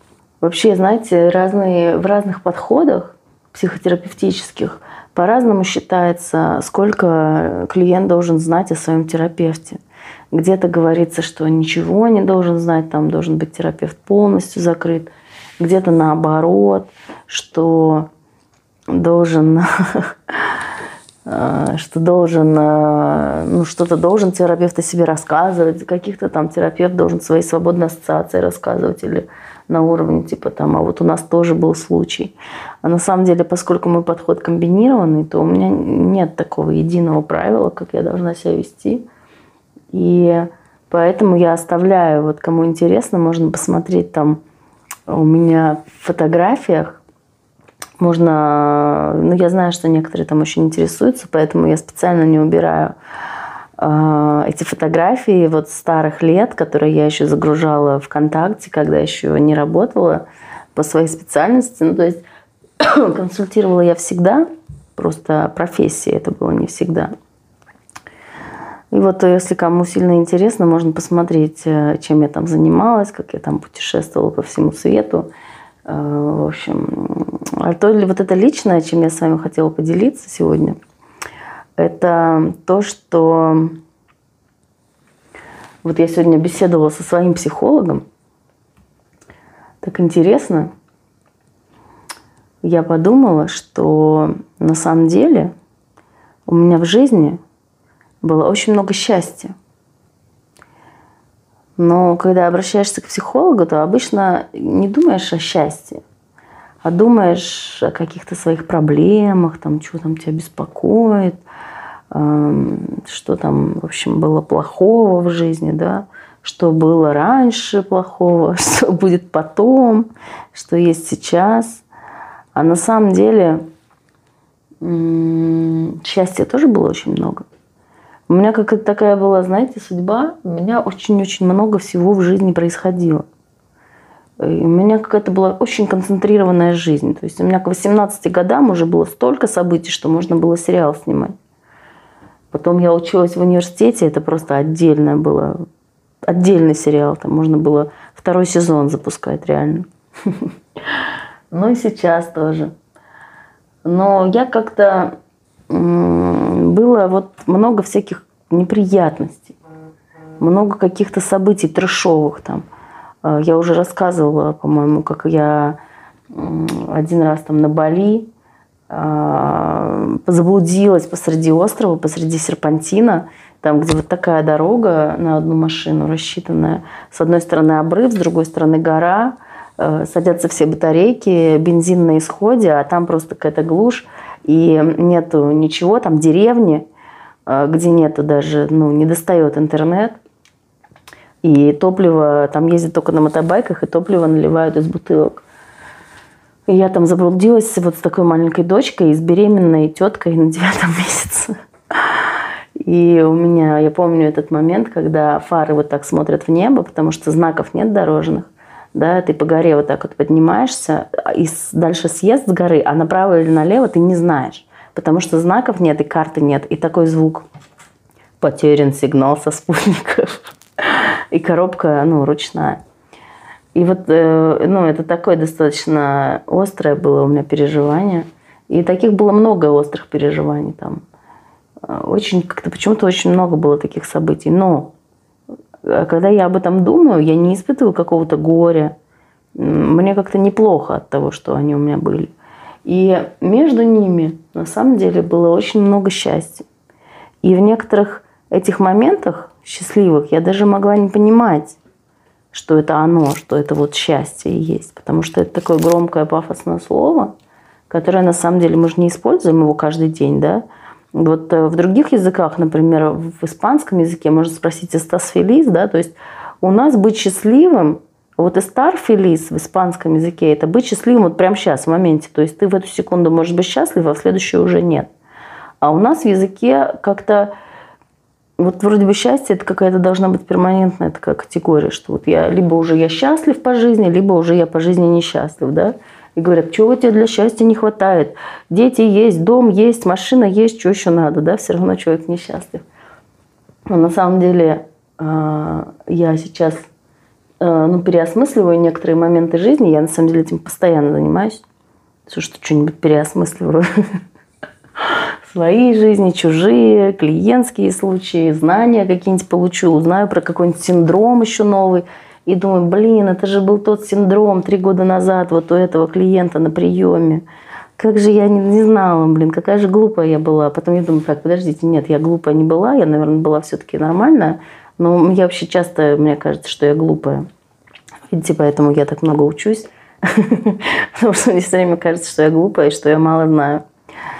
Вообще, знаете, разные, в разных подходах психотерапевтических по-разному считается, сколько клиент должен знать о своем терапевте. Где-то говорится, что ничего не должен знать, там должен быть терапевт полностью закрыт. Где-то наоборот, что должен что должен, э, ну, что-то должен терапевт о себе рассказывать, каких-то там терапевт должен свои свободные ассоциации рассказывать или на уровне типа там, а вот у нас тоже был случай. А на самом деле, поскольку мой подход комбинированный, то у меня нет такого единого правила, как я должна себя вести. И поэтому я оставляю, вот кому интересно, можно посмотреть там у меня в фотографиях можно, ну я знаю, что некоторые там очень интересуются, поэтому я специально не убираю э, эти фотографии вот старых лет, которые я еще загружала ВКонтакте, когда еще не работала по своей специальности. Ну то есть консультировала я всегда, просто профессия это было не всегда. И вот если кому сильно интересно, можно посмотреть, э, чем я там занималась, как я там путешествовала по всему свету. Э, в общем, то ли вот это личное, чем я с вами хотела поделиться сегодня, это то, что вот я сегодня беседовала со своим психологом. Так интересно. Я подумала, что на самом деле у меня в жизни было очень много счастья. Но когда обращаешься к психологу, то обычно не думаешь о счастье, а думаешь о каких-то своих проблемах, там, что там тебя беспокоит, что там, в общем, было плохого в жизни, да, что было раньше плохого, что будет потом, что есть сейчас. А на самом деле счастья тоже было очень много. У меня как-то такая была, знаете, судьба. У меня очень-очень много всего в жизни происходило. И у меня какая-то была очень концентрированная жизнь. То есть у меня к 18 годам уже было столько событий, что можно было сериал снимать. Потом я училась в университете, это просто отдельное было, отдельный сериал. Там можно было второй сезон запускать реально. Ну и сейчас тоже. Но я как-то было вот много всяких неприятностей, много каких-то событий трешовых там. А, я уже рассказывала, по-моему, как я один раз там на Бали а, заблудилась посреди острова, посреди серпантина, там, где вот такая дорога на одну машину рассчитанная. С одной стороны обрыв, с другой стороны гора, а, садятся все батарейки, бензин на исходе, а там просто какая-то глушь и нету ничего, там деревни, где нету даже, ну, не достает интернет. И топливо, там ездят только на мотобайках, и топливо наливают из бутылок. И я там заблудилась вот с такой маленькой дочкой и с беременной теткой на девятом месяце. И у меня, я помню этот момент, когда фары вот так смотрят в небо, потому что знаков нет дорожных да, ты по горе вот так вот поднимаешься, и дальше съезд с горы, а направо или налево ты не знаешь, потому что знаков нет и карты нет, и такой звук. Потерян сигнал со спутников. И коробка, ну, ручная. И вот, э, ну, это такое достаточно острое было у меня переживание. И таких было много острых переживаний там. Очень, как-то почему-то очень много было таких событий. Но а когда я об этом думаю, я не испытываю какого-то горя. Мне как-то неплохо от того, что они у меня были. И между ними на самом деле было очень много счастья. И в некоторых этих моментах счастливых я даже могла не понимать, что это оно, что это вот счастье есть. Потому что это такое громкое пафосное слово, которое на самом деле мы же не используем его каждый день, да? Вот э, в других языках, например, в испанском языке можно спросить «estás feliz?», да, то есть у нас быть счастливым, вот «estar feliz» в испанском языке – это быть счастливым вот прямо сейчас, в моменте. То есть ты в эту секунду можешь быть счастлив, а в следующую уже нет. А у нас в языке как-то вот вроде бы счастье это какая-то должна быть перманентная такая категория, что вот я либо уже я счастлив по жизни, либо уже я по жизни несчастлив, да. И говорят, чего тебе для счастья не хватает? Дети есть, дом есть, машина есть, что еще надо, да? Все равно человек несчастлив. Но на самом деле э, я сейчас э, ну, переосмысливаю некоторые моменты жизни. Я на самом деле этим постоянно занимаюсь. Все, что что-нибудь переосмысливаю. Свои жизни, чужие, клиентские случаи, знания какие-нибудь получу, узнаю про какой-нибудь синдром еще новый. И думаю, блин, это же был тот синдром три года назад вот у этого клиента на приеме. Как же я не, не знала, блин, какая же глупая я была. Потом я думаю, так, подождите, нет, я глупая не была, я, наверное, была все-таки нормальная. Но я вообще часто, мне кажется, что я глупая. Видите, поэтому я так много учусь. Потому что мне все время кажется, что я глупая и что я мало знаю.